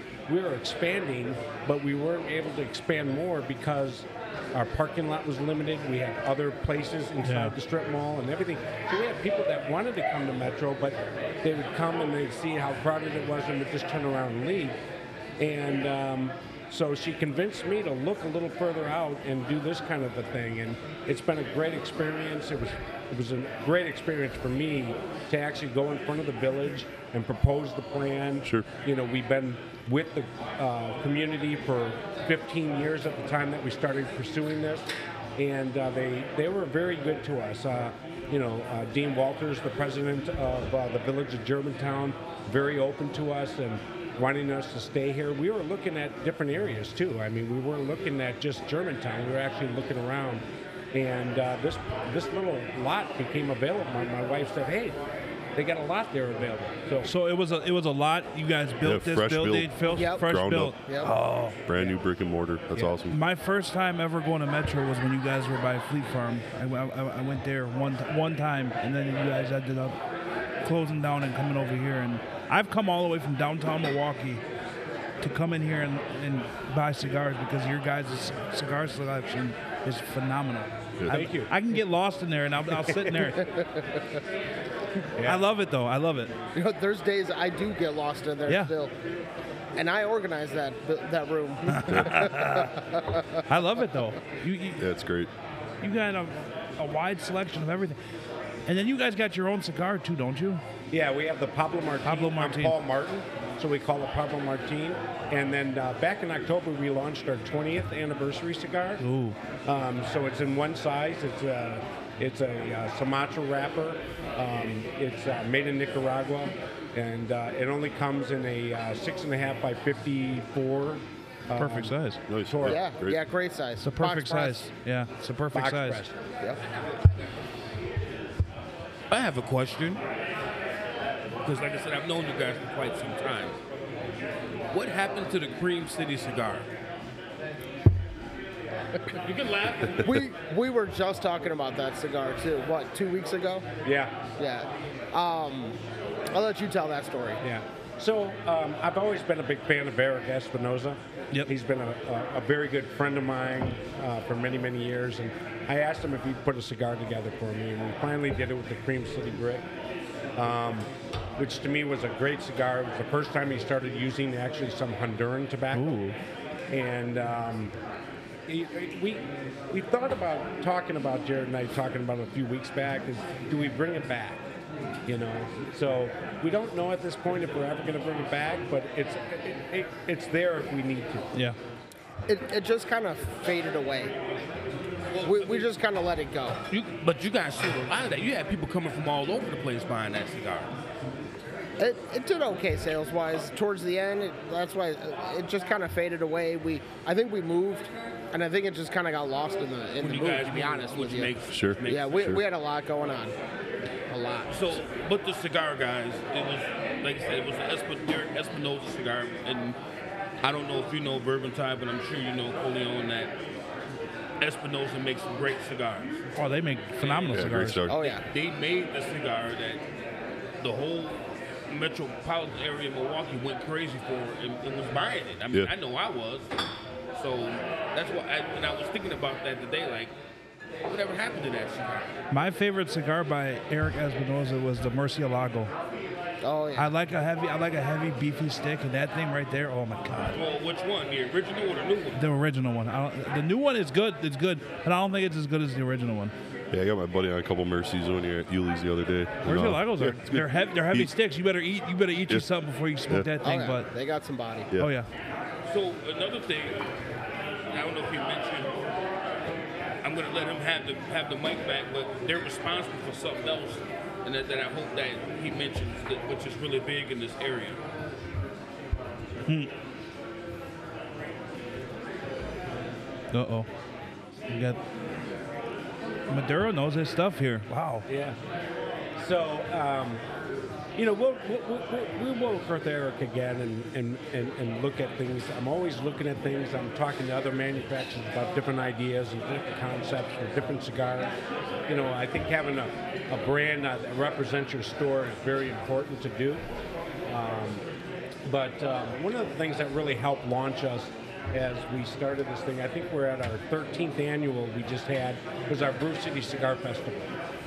we were expanding, but we weren't able to expand more because our parking lot was limited. We had other places inside Yeah. the strip mall and everything. So we had people that wanted to come to Metro, but they would come and they'd see how crowded it was and would just turn around and leave. And um, so she convinced me to look a little further out and do this kind of a thing. And it's been a great experience. It was it was a great experience for me to actually go in front of the village and propose the plan. Sure. You know, we've been with the uh, community for 15 years at the time that we started pursuing this, and uh, they they were very good to us. Uh, you know, uh, Dean Walters, the president of uh, the village of Germantown, very open to us and wanting us to stay here. We were looking at different areas too. I mean, we weren't looking at just Germantown. We were actually looking around. And uh, this this little lot became available. My, my wife said, "Hey, they got a lot there available." So So it was a it was a lot. You guys built Yeah, this fresh building, built. built. Yep. fresh Ground built. up. Yep. Brand new brick and mortar. That's awesome. My first time ever going to Metro was when you guys were by Fleet Farm. I, I- I- I went there one one time, and then you guys ended up closing down and coming over here. And I've come all the way from downtown Milwaukee to come in here and, and buy cigars because your guys' cigar selection is phenomenal. I, Thank you. I can get lost in there, and I'll, I'll sit in there. I love it though. I love it. You know, there's days I do get lost in there Yeah. still. And I organize that that room. I love it though. You, you, Yeah, it's great. You got a, a wide selection of everything. And then you guys got your own cigar too, don't you? Yeah, we have the Pablo Martin. Pablo I'm Martin. Paul Martin, so we call it Pablo Martin. And then uh, back in October, we launched our 20th anniversary cigar. Ooh. Um, so it's in one size. It's a, it's a uh, Sumatra wrapper. Um, it's uh, made in Nicaragua, and uh, it only comes in a uh, six and a half by 54. um, Perfect size. Nice. Tor- yeah, great. yeah, great size. It's a perfect Box size. Yeah, it's a perfect Box size. press. press. Yep. I have a question. Because, like I said, I've known you guys for quite some time. What happened to the Cream City cigar? you can laugh. we we were just talking about that cigar too. What two weeks ago? Yeah. Yeah. Um, I'll let you tell that story. Yeah. So um, I've always been a big fan of Eric Espinoza. Yep. He's been a, a, a very good friend of mine uh, for many, many years. And I asked him if he'd put a cigar together for me. And we finally did it with the Cream City Brick, um, which to me was a great cigar. It was the first time he started using actually some Honduran tobacco. Ooh. And um, he- we we thought about talking about Jared and I talking about it a few weeks back is do we bring it back? You know, so we don't know at this point if we're ever going to bring it back, but it's it, it, it's there if we need to. Yeah. It, it just kind of faded away. We, we just kind of let it go. You, but you guys sold a lot of that. You had people coming from all over the place buying that cigar. It, it did okay sales wise. Towards the end, it, that's why uh, it just kind of faded away. We, I think we moved, and I think it just kind of got lost in the in When the you move. guys To be move, honest which with you, makes- Sure. makes yeah, we, sure. we had a lot going on, a lot. So, but the cigar guys, it was like I said, it was the Esp- Derek Espinosa cigar, and I don't know if you know Bourbon Tie, but I'm sure you know Coleon that Espinosa makes great cigars. Oh, they make phenomenal Yeah, great cigars. start. Oh yeah, They made the cigar that the whole metropolitan area of Milwaukee went crazy for and, and was buying it. I mean, Yeah. I know I was. So that's why, I, and I was thinking about that today, like, whatever happened to that cigar? My favorite cigar by Eric Espinosa was the Murcielago. oh yeah. I like a heavy, I like a heavy beefy stick, and that thing right there. Oh my god, Well, which one, the original or the new one? the original one. I don't, the new one is good. It's good, but I don't think it's as good as the original one. Yeah, I got my buddy on a couple Mercies when here at Yuli's the other day. And, uh, Murcielagos yeah, are it's good. they're heavy, they're heavy Eat- sticks. You better eat, you better eat Yeah. your something before you smoke Yeah. that Oh, thing. yeah. But they got some body. Yeah. oh yeah, So another thing, I don't know if you mentioned. I'm gonna let him have the have the mic back, but they're responsible for something else, and that, that I hope that he mentions, that, which is really big in this area. uh oh, you got Maduro knows his stuff here. Wow, Yeah. So, um, you know, we'll, we'll, we'll, we'll work with Eric again and, and, and, and look at things. I'm always looking at things. I'm talking to other manufacturers about different ideas and different concepts for different cigars. You know, I think having a, a brand that represents your store is very important to do. But um, one of the things that really helped launch us as we started this thing, I think we're at our 13th annual we just had, was our Brew City Cigar Festival.